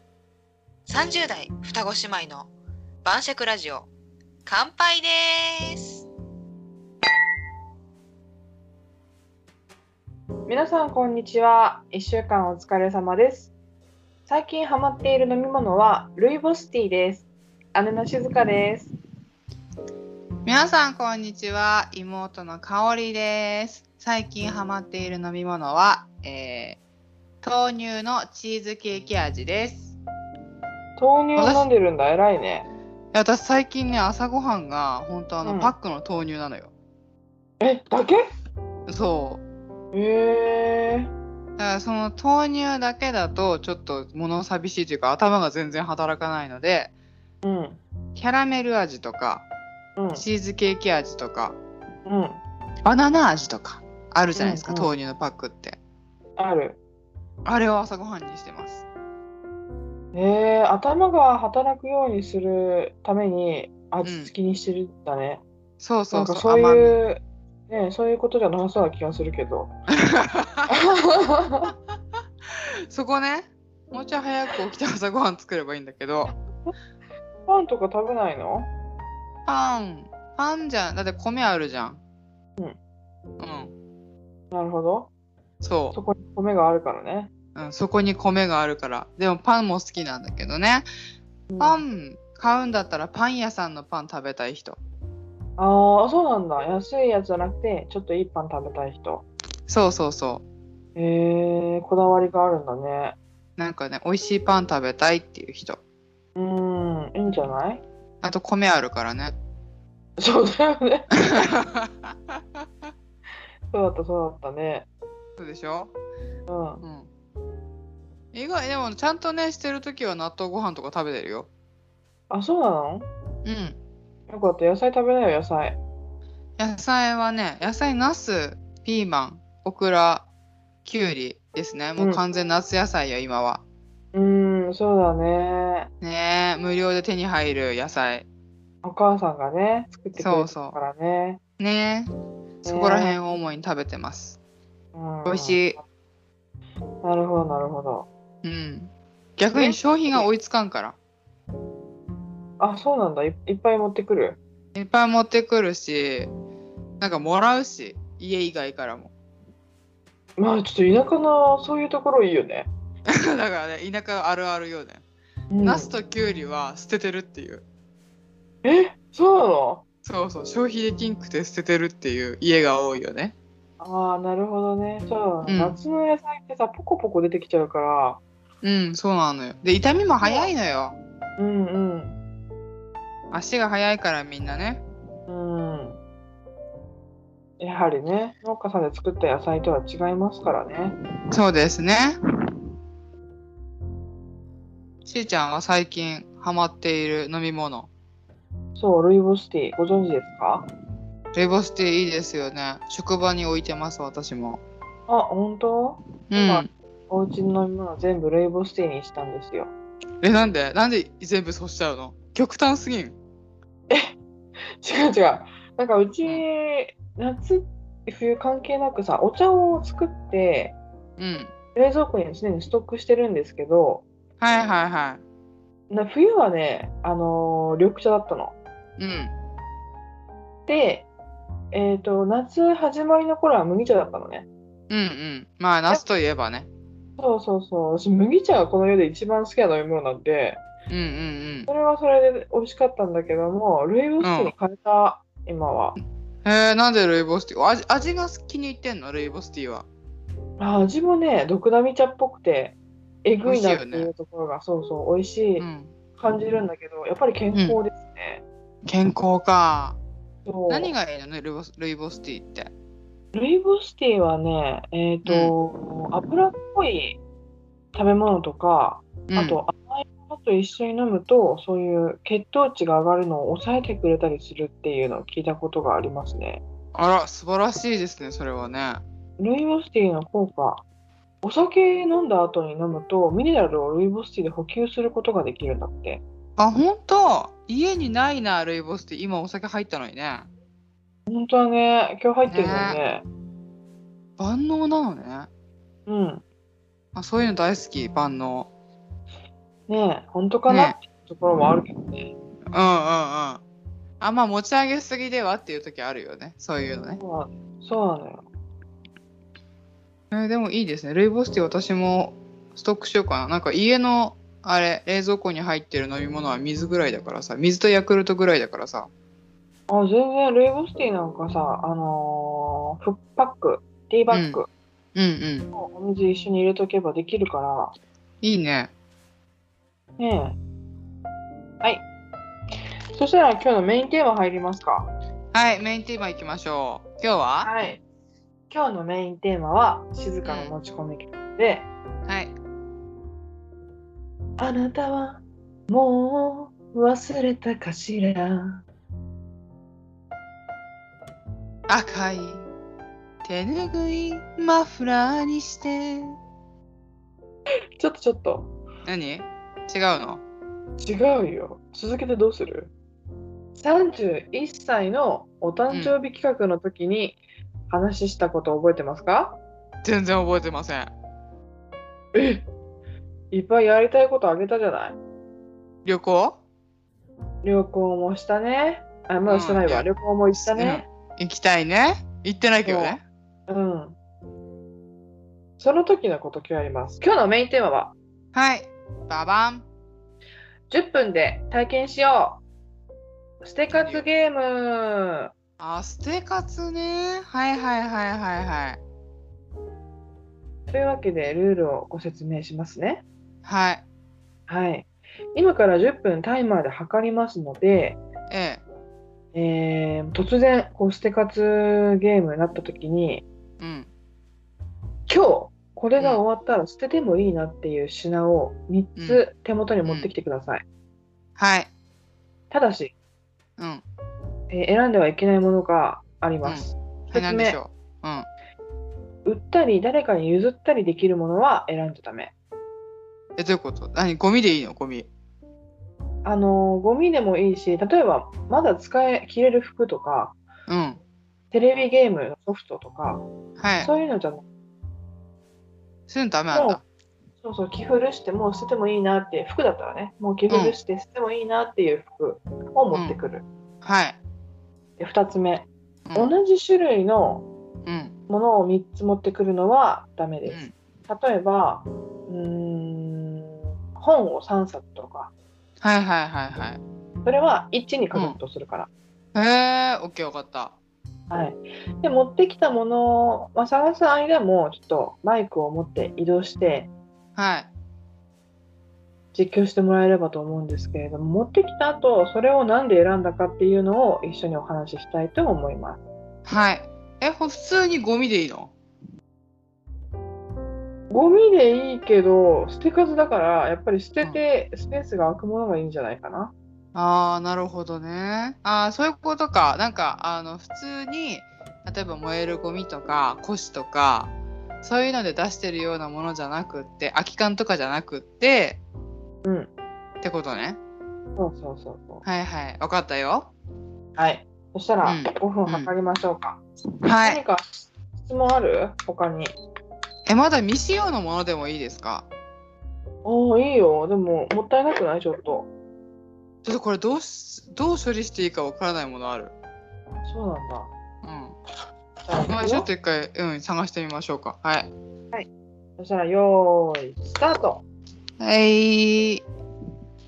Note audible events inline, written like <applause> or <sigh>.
30代双子姉妹の晩酌ラジオ乾杯です皆さんこんにちは1週間お疲れ様です最近ハマっている飲み物はルイボスティーです姉の静香です皆さんこんにちは妹の香りです最近ハマっている飲み物は、えー豆乳のチーズケーキ味です豆乳飲んでるんだ偉いねいや私最近ね朝ごはんが本当あの、うんパックの豆乳なのよえだけそえー、うだからその豆乳だけだとちょっと物寂しいというか頭が全然働かないのでうんキャラメル味とかうんチーズケーキ味とかうんバナナ味とかあるじゃないですか、うんうん豆乳のパックってあるあれを朝ごはんにしてますえー、頭が働くようにするために味付きにしてるんだね、そうそなうんそかうそう甘みいうねそういうことじゃなさそうな気がするけ <laughs> ど <laughs> そこね、もうちょい早く起きて朝ごはん作ればいいんだけど、パンとか食べないのパン、パンじゃん、だって米あるじゃん。うんうん。なるほどそそこに米があるからねう、うん。そこに米があるから。でもパンも好きなんだけどね。パン買うんだったらパン屋さんのパン食べたい人。ああ、そうなんだ。安いやつじゃなくて、ちょっといいパン食べたい人。そうそうそう。えー、こだわりがあるんだね。なんかね、美味しいパン食べたいっていう人。うーん、いいんじゃないあと米あるからね。そうだよ <laughs> ね。そうだった、そうだったね。そうでしょうん。うん。意外、でもちゃんとね、してるときは納豆ご飯とか食べてるよ。あ、そうなのうん。よかった。野菜食べないよ、野菜。野菜はね野菜ナスピーマンオクラきゅうりですねもう完全夏野菜よ、今はうーん、そうだね。ねえ無料で手に入る野菜お母さんがね、作ってくれたからね。ねえそこら辺を主に食べてますうん美味しいなるほど、なるほど。うん逆に消費が追いつかんからあ、そうなんだ。いいっぱい持ってくる。いっぱい持ってくるしなんかもらうし家以外からも <laughs> まあ、ちょっと田舎のそういうところいいよね。だからね田舎あるあるよね、うんナスときゅうりは捨ててるっていうえ、そうなのそうそう消費できんくて捨ててるっていう家が多いよねああ、なるほどね。そう、うん夏の野菜ってさ、ポコポコ出てきちゃうから。うん、そうなのよ。で、痛みも早いのよ。うんうん。足が早いからみんなね。うん。やはりね、農家さんで作った野菜とは違いますからね。そうですね。しーちゃんは最近ハマっている飲み物。そう、ルイボスティー、ご存知ですかレイボスティーいいですよね。職場に置いてます、私も。あ、本当うまあん。お家の飲み物全部ルイボスティーにしたんですよ。え、なんでなんで全部そうしちゃうの極端すぎん。違う違う。なんかうち、夏、冬関係なくさ、お茶を作って、うん。冷蔵庫に常にストックしてるんですけど、はいはいはな冬はね、あのー緑茶だったの。い。うん。で、えー、と夏始まりの頃は麦茶だったのねうんうん。まあ、夏といえばね。そうそうそう私麦茶がこの世で一番好きな飲み物なんでうんうんそれはそれで美味しかったんだけどもルイボスティーに変えた、今はうん。えー、なんでルイボスティー味味が気に入ってんのルイボスティーは。あ味もね毒ダミ茶っぽくてえぐいなって美味しいいようところが、そうそう美味しいうん。感じるんだけどやっぱり健康ですね、健康か。そう何がいいのねルイボスルイボスティーってルイボスティーはねえっ、と、油っぽい食べ物とかあと甘いものと一緒に飲むとそういう血糖値が上がるのを抑えてくれたりするっていうのを聞いたことがありますね。あら素晴らしいですねそれはねルイボスティーの効果お酒飲んだ後に飲むとミネラルをルイボスティーで補給することができるんだってあ本当家にないなルイボスティー今お酒入ったのにね本当はね今日入ってるもんね万能なのねうんあそういうの大好き万能ねえ、本当かな、ねっていうところもあるけどね。うんうんうんあんま持ち上げすぎではっていう時あるよねそういうのね、そうなのそうなのよ。えーでもいいですねルイボスティー私もストックしようかななんか家のあれ冷蔵庫に入ってる飲み物は水ぐらいだからさ水とヤクルトぐらいだからさあ全然、ルイボスティーなんかさ、あのーフックパック、ティーバッグ、うんうんお水一緒に入れとけばできるから、いいねねえ。はい。そしたら今日のメインテーマ入りますか。はいメインテーマいきましょう今日は、い。今日のメインテーマは、静かな持ち込み企画で、はい、あなたはもう忘れたかしら。赤い手ぬぐいマフラーにしてちょっとちょっと、何違うの違うよ。続けてどうする ?31 歳のお誕生日企画の時に話したこと覚えてますか、全然覚えてませんえいっぱいやりたいことあげたじゃない旅行旅行もしたね。あ、まだうんしてないわ。旅行もしたね。行きたいね行ってないけどねうん。その時のこと今日やります。今日のメインテーマははいババン10分で体験しよう。ステカツゲーム。あステカツねはいはいはいはいはいというわけでルールをご説明しますね。はいはい。今から10分タイマーで測りますので、えええー突然こうステカツゲームになった時に、うん今日これが終わったら捨ててもいいなっていう品を3つ手元に持ってきてください。はいただし、うんえー選んではいけないものがあります。はい説何明でしょううん売ったり誰かに譲ったりできるものは選んじゃダメ。えどういうこと何ゴミでいいのゴミあのーゴミでもいいし例えばまだ使い切れる服とかうんテレビゲームのソフトとかはいそういうのじゃなくそういうのダメてなんもだそうそう着古してもう捨ててもいいなって服だったらねもう着古して捨ててもいいなっていう服を持ってくる。はいで2つ目、うん同じ種類のうんものを3つ持ってくるのはダメうです。ん例えばうーん本を3冊とかはいはいはいはいそれは1に書くとするから、へえ、オッケー、わかった。はい、で持ってきたもの、まあ、探す間もちょっとマイクを持って移動してはい。実況してもらえればと思うんですけれども持ってきた後それを何で選んだかっていうのを一緒にお話ししたいと思いますはい。え、ほ普通にゴミでいいのゴミでいいけど捨て数だからやっぱり捨ててスペースが空くものがいいんじゃないかな、ああ、なるほどね。ああ、そういうことか。なんか、あの、普通に、例えば燃えるゴミとか、古紙とか、そういうので出してるようなものじゃなくって、空き缶とかじゃなくって、うん。ってことね。そうそうそうそうはいはい。わかったよ。はいそしたらうん5分測りましょうか、はい。何か質問ある他に。え、まだ未使用のものでもいいですかああ、いいよ。でも、もったいなくないちょっと。ちょっとこれどうし、どう処理していいかわからないものある。そうなんだ。うん。じゃあ、ま行あ、くちょよっと一回、うん、探してみましょうか。はい。そしたら、よーい、スタート。はい。